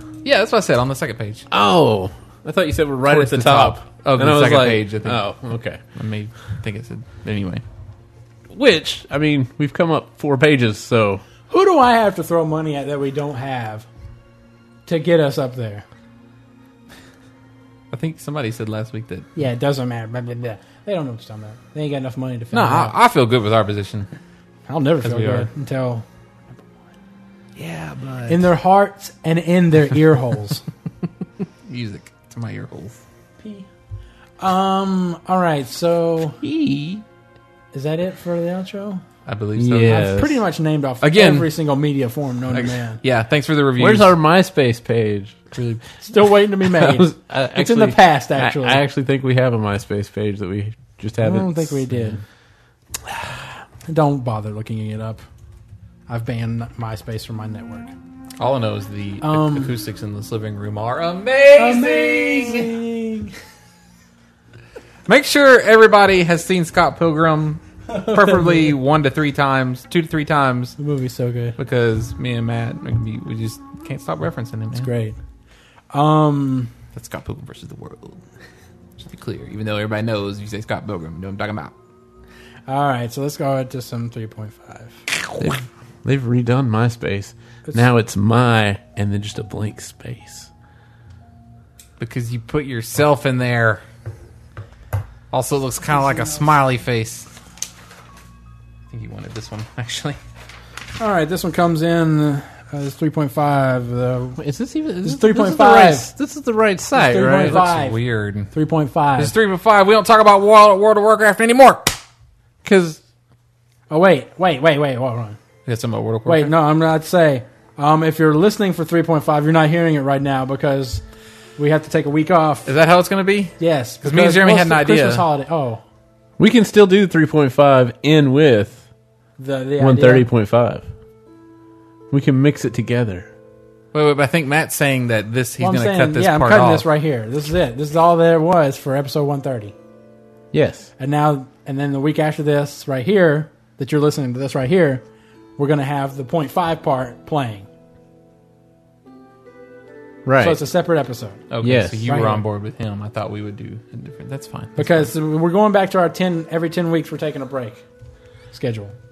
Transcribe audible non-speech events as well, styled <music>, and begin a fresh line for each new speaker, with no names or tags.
Yeah, that's what I said on the second page.
Oh, I thought you said we're right
Towards
at the,
the
top.
top of
And
the
I was
second
like,
page, I think.
Oh, okay.
I may think it said but anyway.
Which I mean, we've come up four pages, so
Who do I have to throw money at that we don't have to get us up there?
I think somebody said last week that.
Yeah, it doesn't matter. Blah, blah, blah. They don't know what you're talking about. They ain't got enough money to fill
No,
it out.
I, I feel good with our position.
I'll never feel
we
good
are.
until
Yeah, but
in their hearts and in their
<laughs>
ear holes.
music to my ear holes.
P. Um. All right. So is that it for the outro?
I believe so.
Yeah.
I've
Yes.
pretty much named off
Again.
every single media form known to man.
Yeah, thanks for the reviews.
where's our MySpace page?
really
Still waiting to be
<laughs> I
made.
was- I
it's in the
uh, actually-
past,
I-
actually.
I,
I,
actually think we have a MySpace page that we just haven't.
don't think we did. <sighs> Don't bother looking it up. I've banned MySpace from my network.
All I know is the
Um,
acoustics in this living room are amazing.
Amazing.
Make sure everybody has seen Scott Pilgrim,
<laughs>
preferably one to three times, two to three times,
The movie's so good.
because me and Matt we, we just can't stop referencing him.
It's
man.
great. Um.
That's Scott Pilgrim versus the world. Just to be clear, even though everybody knows you say Scott Pilgrim, you know what I'm talking about.
All right. So let's go to some three point five.
They've, they've redone MySpace. now it's my and then just a blank space.
Because you put yourself in there. Also looks kind of like a smiley face. I think you wanted this one <laughs> actually.
All right. This one comes in. Uh, it's three point five. Uh,
Wait, is this even? Is
It's
this- this is the
3.5.
right- This is the right site,
It's
right?
It looks
3.5.
weird.
three point five.
It's three but five. We don't talk about World, World of Warcraft anymore.
Because
Oh wait, wait, wait, wait, hold on.
We got some about World of
Wait,
Warcraft.
no, I'm not say. Um, if you're listening for 3.5, you're not hearing it right now because we have to take a week off.
Is that how it's going to be?
Yes, because
me and Jeremy
what's
had an
the
idea.
Christmas holiday. Oh,
we can still do 3.5 in with
the the idea.
130.5. We can mix it together.
Wait, wait, but I think Matt's saying that this he's
Well, I'm
going to
saying,
cut this
yeah, I'm
part
cutting
off.
this right here. This is it. This is all there was for episode 130.
Yes.
And now, and then the week after this, right here, that you're listening to this right here, we're going to have the point five part playing.
Right.
So it's a separate episode.
Okay,
Yes.
so you
Right
were on
here.
board with him. I thought we would do a different. That's fine.
Because we're going back to our 10, every 10 weeks, we're taking a break schedule.